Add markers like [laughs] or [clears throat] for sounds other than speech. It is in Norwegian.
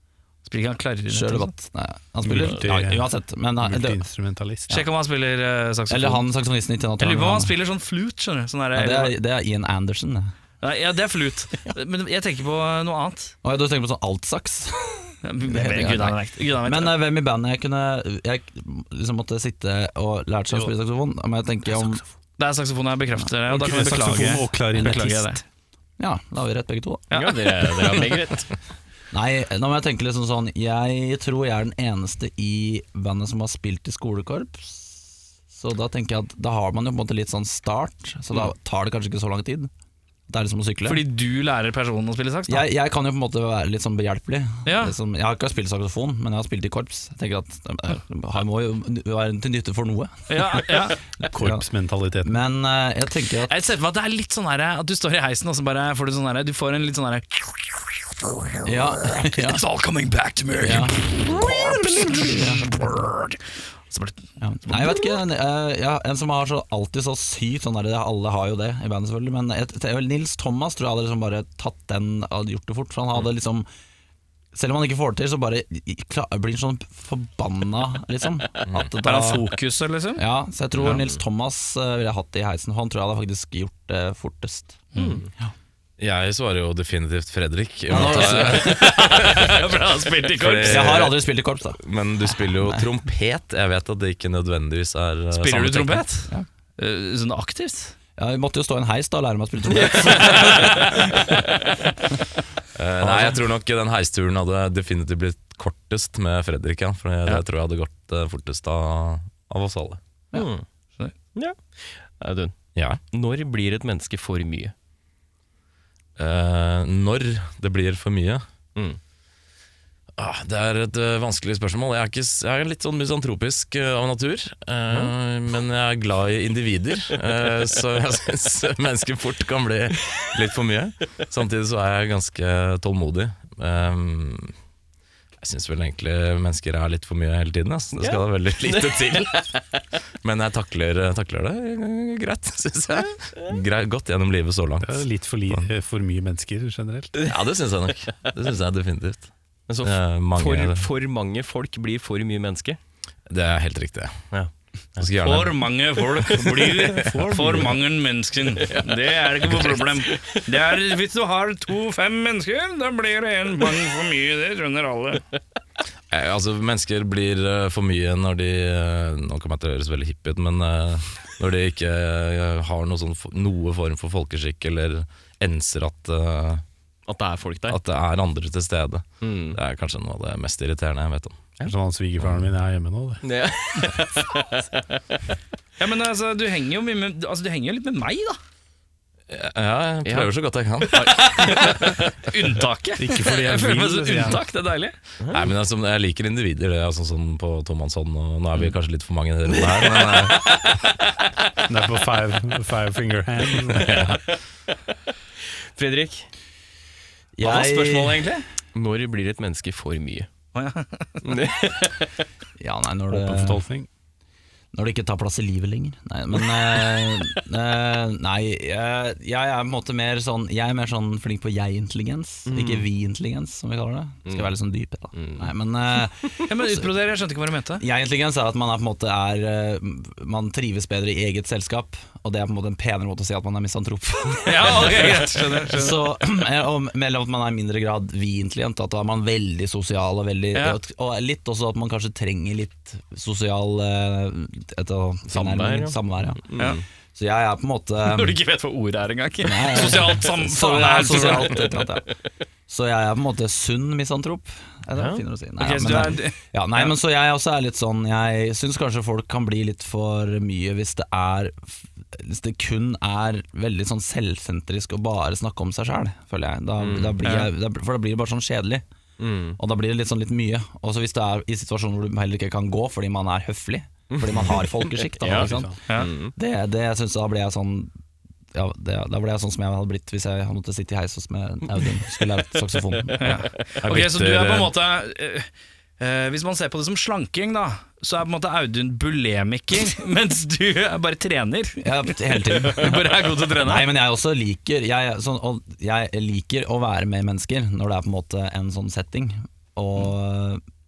Spiller ikke han klarinett? Kjører liksom? debatt. Nei, han spiller Multi- ja, Uansett. Men, han- det, Multiinstrumentalist. Sjekk om han spiller eh, saksofon. eller han saksofonisten i Tina Jeg Turner, lurer på om han han- spiller sånn flute, skjønner du. Sånn der, ja, det, er, det er Ian Anderson. det. Nei, ja, det er flute. [laughs] Men jeg tenker på eh, noe annet. Å, ja, du tenker på sånn altsaks? Ja, men- men Gud, han vet- Gud, han vet Men eh, hvem i bandet jeg kunne Jeg liksom måtte sitte og lære seg å spille saksofon? Men jeg tenker om Det er saksofon jeg bekrefter det, og da kan vi beklage. Saksofon og Beklager jeg klarinettist. det. Ja, da har vi rett begge to. da. Ja, dere, dere [laughs] har begge rett. Nei, nå må jeg tenke liksom sånn Jeg tror jeg er den eneste i bandet som har spilt i skolekorps. Så da tenker jeg at da har man jo på en måte litt sånn start, så Mm. da tar det kanskje ikke så lang tid. Det er liksom å sykle. Fordi du lærer personen å spille saks? da? jeg, jeg kan jo på en måte være litt sånn behjelpelig. Ja. Liksom, jeg har ikke spilt saksofon, men jeg har spilt i korps. Jeg tenker at øh, Han må jo være til nytte for noe. Ja, ja. Korpsmentaliteten. Men øh, jeg tenker at Jeg ser for meg at det er litt sånn her, at du står i heisen og så bare får du sånn her, du får en litt sånn her [laughs] Ja, ja, It's all coming back to me! [laughs] ja. Så bare, Ja. Nei, jeg vet ikke. En, eh, ja, en som har så, alltid så sykt sånn der, det- Alle har jo det i bandet, selvfølgelig. Men jeg, jeg, vel, Nils Thomas tror jeg hadde liksom bare tatt den og gjort det fort. For han hadde liksom Selv om han ikke får det til, så bare i- kla- blir han sånn forbanna, liksom. At er han da, fokuset, liksom? ja, så jeg tror Nils Thomas eh, ville jeg hatt i heisen. for Han tror jeg hadde faktisk gjort det fortest. Jeg svarer jo definitivt Fredrik. i og Ja, med at jeg- korps. Jeg har aldri spilt i korps, da. Men du spiller jo trompet. Jeg vet at det ikke nødvendigvis er eh, Spiller du samme teknikk. trompet? Eh, Sånn aktivt? Ja, jeg måtte jo stå i en heis da og lære meg å spille [laughs] trompet. Eh, nei, jeg tror nok den heisturen hadde definitivt blitt kortest med Fredrik. Ja, for jeg, jeg tror jeg hadde gått eh, fortest av, av oss alle. Ja. Audun, Ja. når blir et menneske for mye? Eh, når det blir for mye? Mm. Ah, det er et eh, vanskelig spørsmål. Jeg er, ikke, s- jeg er litt sånn misantropisk eh, av natur. eh, Men jeg er glad i individer, eh, så jeg [laughs] syns mennesker fort kan bli litt for mye. Samtidig så er jeg ganske tålmodig. Ehm, jeg syns vel egentlig mennesker er litt for mye hele tiden. ass. Det skal da veldig lite til. Men jeg takler, takler det eh, greit, syns jeg. Grei, godt gjennom livet så langt. Det er litt for, li for mye mennesker generelt. Ja, det syns jeg nok. Det syns jeg definitivt. Men så Det er, mange, for, for mange folk blir for mye menneske. det er helt riktig. Ja. Jeg skal gjerne, mange folk blir for mange mennesker. Det er ikke noe problem. Det er, hvis du har to-fem mennesker, da blir det en mange for mye. Det skjønner alle. eh, altså, mennesker blir eh, for mye når de eh, Nå kommer jeg til å høres veldig hippie ut, men eh, når de ikke eh, har noe, sånn, for- noe form for folkeskikk eller enser at, eh, At det er folk der. at det er andre til stede. Mm. Det er kanskje noe av det mest irriterende jeg vet om. Som han svigerfaren min er hjemme nå. Det. Ja. Ja, men altså, du henger jo mye med, altså, du henger jo litt med meg, da. Ja, jeg prøver så godt jeg kan. Unntaket. Ikke fordi jeg Jeg føler meg som et vil. ja. unntak, det er deilig. Nei, men altså, Jeg liker individer, det er sånn som på tomannshånd. og Nå Hmm. er vi kanskje litt for mange i det rommet her, men eh, Det er på five, five finger hand. Fredrik, Hva var Jeg- spørsmålet, egentlig? når blir et menneske for mye? Ja, nei, når Åpen for det, tolkning. Når det ikke tar plass i livet lenger. Nei, men eh, [laughs] eh, Nei, jeg, jeg er på en måte mer sånn Jeg er mer sånn flink på jeg-intelligens, ikke vi-intelligens, som vi kaller det. Skal være litt sånn dyp, jeg, da. Nei, men eh, Ja, men Utbroder, jeg skjønte ikke hva du mente. jeg-intelligens er at man er på en måte er eh, Man trives bedre i eget selskap, og det er på en måte en penere måte å si at man er misantrop. [laughs] Ja, ok, greit, skjønner, skjønner. Så, [clears throat] eh, og mellom at man er i mindre grad vi-intelligent, at da er man veldig sosial og veldig Ja. og, og litt også at man kanskje trenger litt sosial eh, et- og- Samvær, ja. samvær ja. Ja. Så jeg er på en måte [laughs] Når du ikke vet hva ordet er engang. ikke? Nei, jeg- Sosialt så, samfunn ja, er sosialt. sosialt, et eller annet, ja. så jeg er på en måte sunn misantrop. Er det finere å si? Nei, Ok, ja, så men, du er- det- ja, nei, men så jeg også er litt sånn Jeg syns kanskje folk kan bli litt for mye hvis det er Hvis det kun er veldig sånn selvsentrisk å bare snakke om seg sjæl, føler jeg. Da, da blir jeg da, for da blir det bare sånn kjedelig. Og da blir det litt sånn litt mye. Og så hvis det er i situasjoner hvor du heller ikke kan gå fordi man er høflig, fordi man har folkeskikk, [laughs] da, ikke sant? Det, det jeg synes da ble jeg sånn ja, det, Da ble jeg sånn som jeg hadde blitt hvis jeg hadde måttet sitte i heis hos med Audun skulle lært saksofon. [laughs] Ok, så du er på en måte eh, eh, Hvis man ser på det som slanking, da, så er på en måte Audun bulemiker, [laughs] mens du er bare trener. Ja, hele tiden. Du bare er god til å trene. Nei, men jeg også liker jeg, sånn, og, jeg liker å være med mennesker når det er på en måte en sånn setting. Og